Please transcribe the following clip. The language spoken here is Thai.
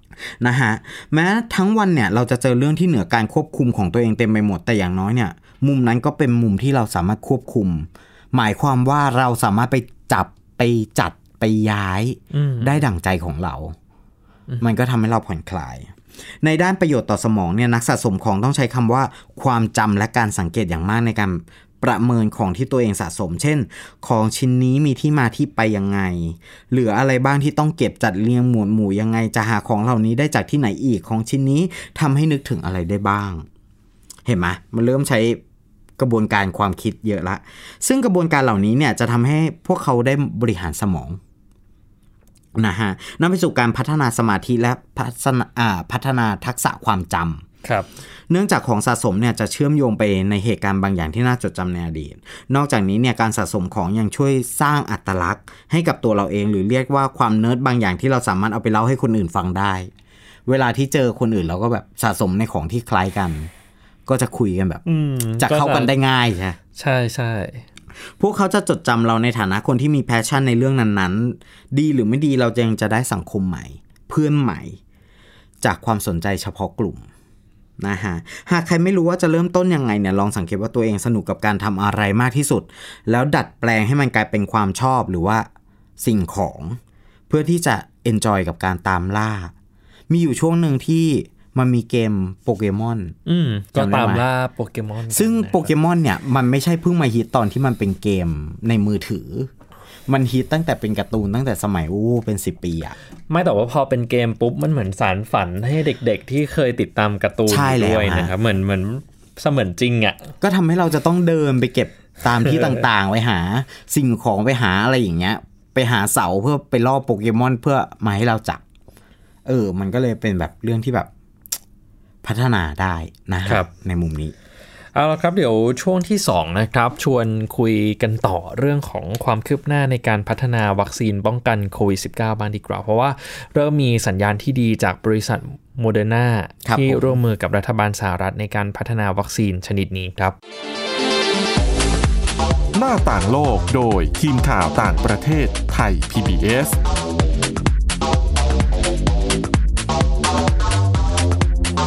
นะฮะแม้ทั้งวันเนี่ยเราจะเจอเรื่องที่เหนือการควบคุมของตัวเองเต็มไปหมดแต่อย่างน้อยเนี่ยมุมนั้นก็เป็นมุมที่เราสามารถควบคุม หมายความว่าเราสามารถไปจับไปจัดไปย้ายอืมได้ดั่งใจของเรา มันก็ทำให้เราผ่อนคลาย ในด้านประโยชน์ต่อสมองเนี่ยนักสะสมของต้องใช้คำว่า ความจำและการสังเกตอย่างมากในการประเมินของที่ตัวเองสะสม เช่น ของชิ้นนี้มีที่มาที่ไปยังไง เหลืออะไรบ้างที่ต้องเก็บจัดเรียงหมวดหมู่ยังไง จะหาของเหล่านี้ได้จากที่ไหนอีกของชิ้นนี้ทำให้นึกถึงอะไรได้บ้าง เห็นไหมมันเริ่มใช้กระบวนการความคิดเยอะละ ซึ่งกระบวนการเหล่านี้เนี่ยจะทำให้พวกเขาได้บริหารสมอง นะฮะนำไปสู่การพัฒนาสมาธิและพัฒนาอ่าพัฒนาทักษะความจำครับ เนื่องจากของสะสมเนี่ยจะเชื่อมโยงไปในเหตุการณ์บางอย่างที่น่าจดจำในอดีต นอกจากนี้เนี่ยการสะสมของยังช่วยสร้างอัตลักษณ์ ให้กับตัวเราเอง หรือเรียกว่าความเนิร์ดบางอย่างที่เราสามารถเอาไปเล่าให้คนอื่นฟังได้ เวลาที่เจอคนอื่นเราก็แบบสะสมในของที่คล้ายกัน ก็จะคุยกันแบบอืมจะเข้ากันได้ง่ายใช่ไหมใช่ใช่ พวกเขาจะจดจำเราในฐานะคนที่มีแพชชั่นในเรื่องนั้นๆ ดีหรือไม่ดีเราจะยังจะได้สังคมใหม่ เพื่อนใหม่ จากความสนใจเฉพาะกลุ่มนะฮะหากใครไม่รู้ว่าจะเริ่มต้นยังไงเนี่ยลองสังเกตว่าตัวเองสนุกกับการทำอะไรมากที่สุด แล้วดัดแปลงให้มันกลายเป็นความชอบหรือว่าสิ่งของ เพื่อที่จะเอนจอยกับการตามล่า มีอยู่ช่วงหนึ่งที่ มันมีเกมโปเกมอนอืมก็จำได้ตามไหมล่าโปเกมอน ซึ่งกันนะโปเกมอนเนี่ย มันไม่ใช่เพิ่งมาฮิตตอนที่มันเป็นเกมในมือถือ มันฮิตตั้งแต่เป็นการ์ตูนตั้งแต่สมัยอู้เป็นสิบปีอะไม่แต่ว่าพอเป็นเกมปุ๊บมันเหมือนสารฝันให้เด็กๆ ที่เคยติดตามการ์ตูนใช่แล้วด้วยฮะนะครับเหมือนเหมือนเสมือนจริงอะก็ทำให้เราจะต้องเดินไปเก็บตามที่ต่างๆ ไปหาสิ่งของไปหาอะไรอย่างเงี้ย ไปหาเสาเพื่อไปล่อโปเกมอนเพื่อมาให้เราจับ เออ มันก็เลยเป็นแบบเรื่องที่แบบ พัฒนาได้นะฮะครับในมุมนี้เอาละครับเดี๋ยวช่วงที่ 2 นะครับ ชวนคุยกันต่อเรื่องของความคืบหน้าในการพัฒนาวัคซีนป้องกันโควิด -19 บ้างดีกว่า เพราะว่าเริ่มมีสัญญาณที่ดีจากบริษัทโมเดอร์นาครับที่ผมร่วมมือกับรัฐบาลสหรัฐในการพัฒนาวัคซีนชนิดนี้ครับ หน้าต่างโลกโดยทีมข่าวต่างประเทศไทย PBS